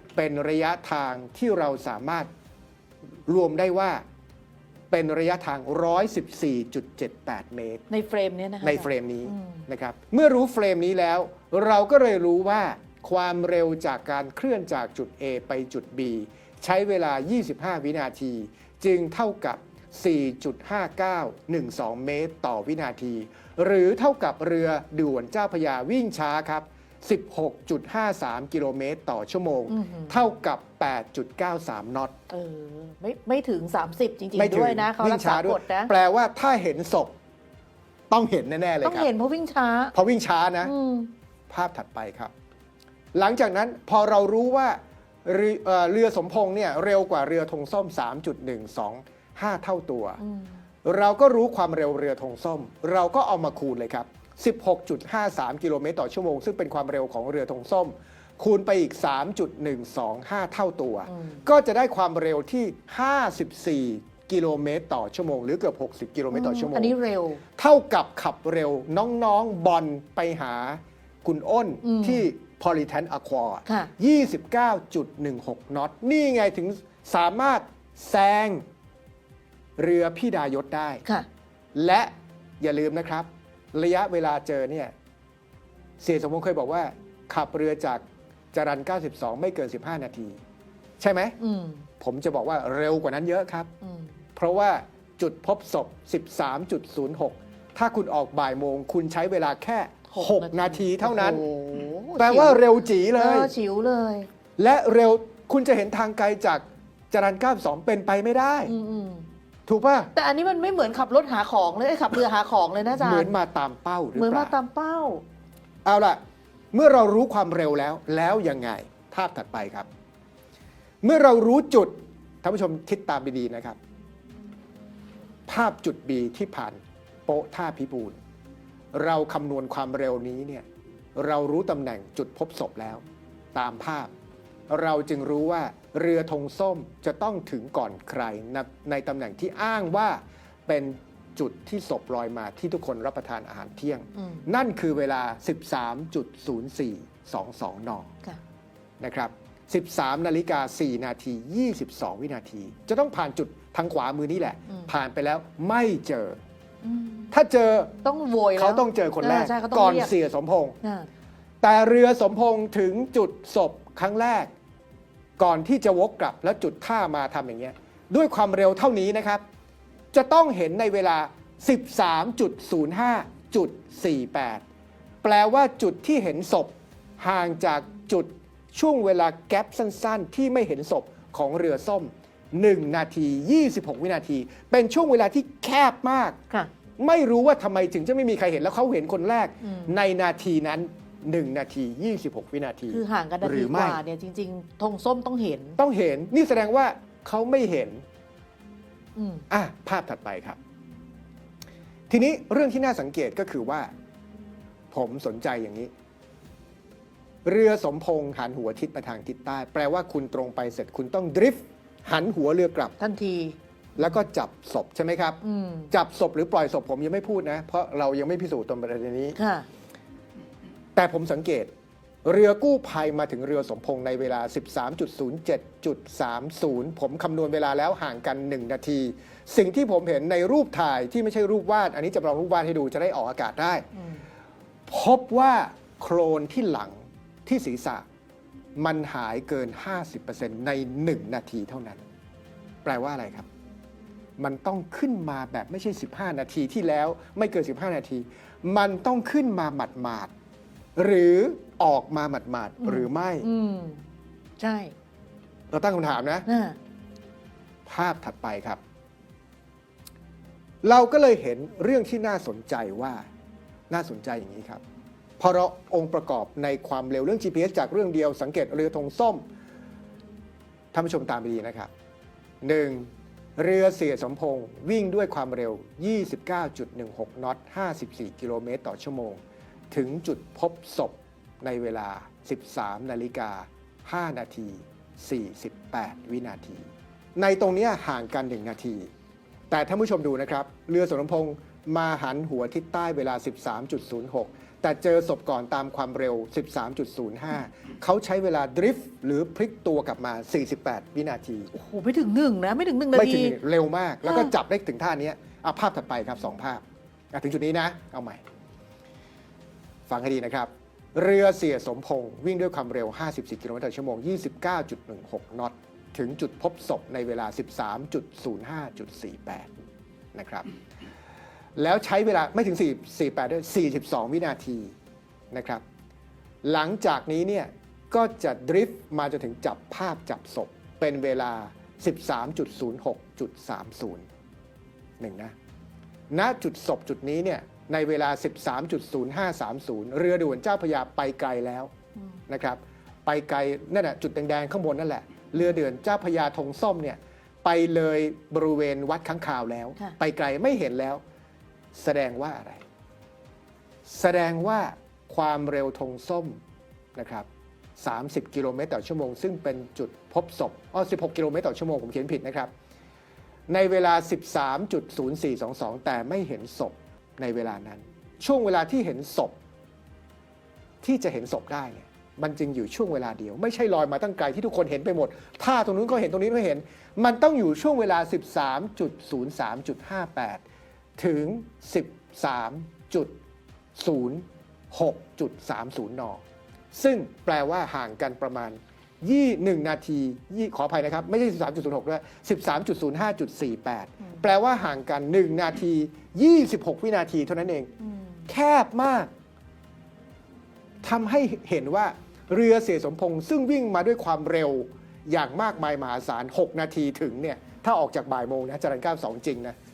เป็นระยะทางที่เราสามารถรวมได้ว่าเป็นระยะทาง 114.78 เมตร ในเฟรมเนี้ยนะคะในเฟรมนี้อืมนะครับ เมื่อรู้เฟรมนี้แล้ว เราก็เลยรู้ว่าความเร็วจากการเคลื่อนจากจุด A ไปจุด B ใช้เวลา 25 วินาที จึงเท่ากับ 4.5912 เมตรต่อวินาที หรือเท่ากับเรือด่วนเจ้าพระยาวิ่งช้าครับ 16.53 กิโลเมตรต่อชั่วโมงอือหือเท่ากับ 8.93 น็อตเออไม่ไม่ถึง 30 จริงไม่ๆถึงด้วยนะเขาวิ่รังกช้าษาด้กวยฎนะแปลว่าถ้าเห็นศพต้องเห็นแน่ ๆ เลยต้องครับเห็นเพราะวิ่งช้า เพราะวิ่งช้านะอืมภาพถัดไปครับ หลังจากนั้นพอเรารู้ว่าเรือเอ่อเรือสมพงษ์เนี่ยเร็วกว่าเรือธงส้ม 3.125เท่าตัวอืมเราก็รู้ความเร็วเรือธงส้ม เราก็เอามาคูณเลยครับ 16.53 กิโลเมตรต่อชั่วโมง ซึ่งเป็นความเร็วของเรือธงส้ม คูณไปอีก 3.125 เท่าตัวอืมก็จะได้ความเร็วที่ 54กิโลเมตรต่อชั่วโมงหรือเกือบ 60 กิโลเมตรต่อชั่วโมง อันนี้เร็ว เท่ากับขับเร็วน้องๆบอลไปหาคุณอ้นอืมที่ Polytan Aqua ค่ะ29.16น็อต นี่ไงถึงสามารถแซง เรือพี่ดายศได้ ค่ะ และอย่าลืมนะครับ ระยะเวลาเจอเนี่ยเสียสมพงษ์เคยบอกว่า ขับเรือจากจรัน 92 ไม่เกิน 15 นาที ใช่ไหม อืมผมจะบอกว่าเร็วกว่านั้นเยอะครับ อืมเพราะว่าจุดพบศพ 13.06 ถ้าคุณออกบ่ายโมง คุณใช้เวลาแค่ 6 นาทีเท่านั้น โอ้โหแปลว่าเร็วจีเลเอย อฉิวเลยและเร็วคุณจะเห็นทางไกลจากจรัน 92 เป็นไปไม่ได้ อืมอืม ถูกป่ะแต่อันนี้มันไม่เหมือนขับรถหาของเลยไอ้ขับเรือหาของเลยนะอาจารย์เหมือนมาตามเป้าหรือเหมือนเปมาล่าตามเป้า เอาล่ะ เมื่อเรารู้ความเร็วแล้ว แล้วยังไงภาพถัดไปครับ เมื่อเรารู้จุดท่านผู้ชมคิดตามดีๆนะครับ ภาพจุด B ที่ผ่านโป๊ะท่าพิบูลเราคำนวณความเร็วนี้เนี่ยเรารู้ตำแหน่งจุดพบศพแล้ว ตามภาพ เราจึงรู้ว่าเรือธงส้มจะต้องถึงก่อนใครในในตำแหน่งที่อ้างว่าเป็นจุดที่ศพลอยมาที่ทุกคนรับประทานอาหารเที่ยงอืมนั่นคือเวลา 13.0422นค่ะนะครับ 13 นาฬิกา 4 นาที 22 วินาที จะต้องผ่านจุดทางขวามือนี่แหละอืมผ่านไปแล้วไม่เจออืมถ้าเจอต้องโวยแล้วเขาต้องเจอคนแรกเออใช่เขาต้องก่อนเรียกเสียสมพงษ์อ่าแต่เรือสมพงษ์ถึงจุดศพครั้งแรก ก่อนที่จะวกกลับแล้วจุดท่ามาทำอย่างเงี้ยด้วยความเร็วเท่านี้นะครับ จะต้องเห็นในเวลา 13.05.48 แปลว่าจุดที่เห็นศพ ห่างจากจุดช่วงเวลาแกลบสั้นๆ ที่ไม่เห็นศพของเรือส้ม 1 นาที 26 วินาที เป็นช่วงเวลาที่แคบมาก ค่ะ ไม่รู้ว่าทำไมถึงจะไม่มีใครเห็นแล้วเขาเห็นคนแรกอืมในนาทีนั้น 1 นาที 26 วินาที คือห่างกันนาหรืทีอกไม่ ว่าเนี่ยจริงๆธงส้มต้องเห็น ต้องเห็นนี่แสดงว่าเขาไม่เห็น อืมอะภาพถัดไปครับ ทีนี้เรื่องที่น่าสังเกตก็คือว่า ผมสนใจอย่างนี้ เรือสมพงษ์หันหัวทิศไปทางทิศใต้ แปลว่าคุณตรงไปเสร็จคุณต้องดริฟต์หันหัวเรือกลับ ทันที แล้วก็จับศพใช่ไหมครับ อืมจับศพหรือปล่อยศพผมยังไม่พูดนะ เพราะเรายังไม่พิสูจน์ตรงประเด็นนี้ ค่ะ แต่ผมสังเกต เรือกู้ภัยมาถึงเรือสมพงษ์ในเวลา 13.07.30 ผมคำนวณเวลาแล้วห่างกัน 1 นาที สิ่งที่ผมเห็นในรูปถ่ายที่ไม่ใช่รูปวาด อันนี้จำลองรูปวาดให้ดูจะได้ออกอากาศได้ พบว่าโครนที่หลังที่ศีรษะมันหายเกิน 50%ใน 1 นาทีเท่านั้น แปลว่าอะไรครับ มันต้องขึ้นมาแบบไม่ใช่ 15 นาทีที่แล้ว ไม่เกิน 15 นาที มันต้องขึ้นมาหมาดๆ หรือออกมาหมาดอืมๆหรือไม่ อืม ใช่เราตั้งคำถามนะน่ะภาพถัดไปครับ เราก็เลยเห็นเรื่องที่น่าสนใจว่าน่าสนใจอย่างนี้ครับ พอเราองค์ประกอบในความเร็วเรื่อง GPS จากเรื่องเดียวสังเกตเรือธงส้มท่านผู้ชมตามไปดีนะครับ 1. เรือเสียสมพงษ์วิ่งด้วยความเร็ว 29.16น็อต 54 กิโลเมตรต่อชั่วโมง ถึงจุดพบศพในเวลา 13 นาฬิกา 5 นาที 48 วินาที ในตรงเนี้ยห่างกัน 1 นาที แต่ท่านผู้ชมดูนะครับ เรือสมพงษ์มาหันหัวทิศใต้เวลา 13.06 แต่เจอศพก่อนตามความเร็ว 13.05 เขาใช้เวลาดริฟต์หรือพลิกตัวกลับมา 48 วินาที โอ้โห ไม่ถึงหนึ่งนะ ไม่ถึงหนึ่งนาไม่ถึทีงเร็วมาก แล้วก็อ่าจับได้ถึงท่านี้เอาภาพถัดไปครับสองภาพอะถึงจุดนี้นะ เอาใหม่ ฟังให้ดีนะครับ เรือเสียสมพงษ์วิ่งด้วยความเร็ว 54 กิโลเมตรต่อชั่วโมง 29.16 นอต ถึงจุดพบศพในเวลา 13.05.48 นะครับ แล้วใช้เวลาไม่ถึง4 48ด้วย 42 วินาทีนะครับ หลังจากนี้เนี่ยก็จะดริฟต์มาจนถึงจับภาพจับศพเป็นเวลา 13.06.30หนึ่งนะ ณ จุดศพจุดนี้เนี่ย ในเวลา 13.0530 เรือด่วนเจ้าพระยาไปไกลแล้วอืมนะครับไปไปไกลนั่นแหะจุดแดงๆข้างบนนั่นแหละ เรือเดือนเจ้าพระยาธงส้มเนี่ยไปเลยบริเวณวัดข้างคาวแล้วค่ะไปไกลไม่เห็นแล้ว แสดงว่าอะไร แสดงว่าความเร็วธงส้มนะครับ 30 กิโลเมตรต่อชั่วโมง ซึ่งเป็นจุดพบศพอ๋อ16 กิโลเมตรต่อชั่วโมงผมเขียนผิดนะครับ ในเวลา 13.0422 แต่ไม่เห็นศพ ในเวลานั้น ช่วงเวลาที่เห็นศพ ที่จะเห็นศพได้เนี่ยมันจึงอยู่ช่วงเวลาเดียว ไม่ใช่ลอยมาตั้งไกลที่ทุกคนเห็นไปหมด ถ้าตรงนู้นก็เห็นตรงนี้ก็เห็น มันต้องอยู่ช่วงเวลา 13.03.58 ถึง 13.06.30 น ซึ่งแปลว่าห่างกันประมาณยี่หนึ่งนาทียี่ขออภัยนะครับ ไม่ใช่ 13.06 ด้วย 13.05.48 แปลว่าห่างกัน 1 นาที 26 วินาทีเท่านั้นเองอืมแคบมากทำให้เห็นว่าเรือเสียสมพงษ์ซึ่งวิ่งมาด้วยความเร็วอย่างมากมายมหาศาล 6 นาทีถึงเนี่ยถ้าออกจากบ่ายโมงนะจรัญก้าสองจริงนะ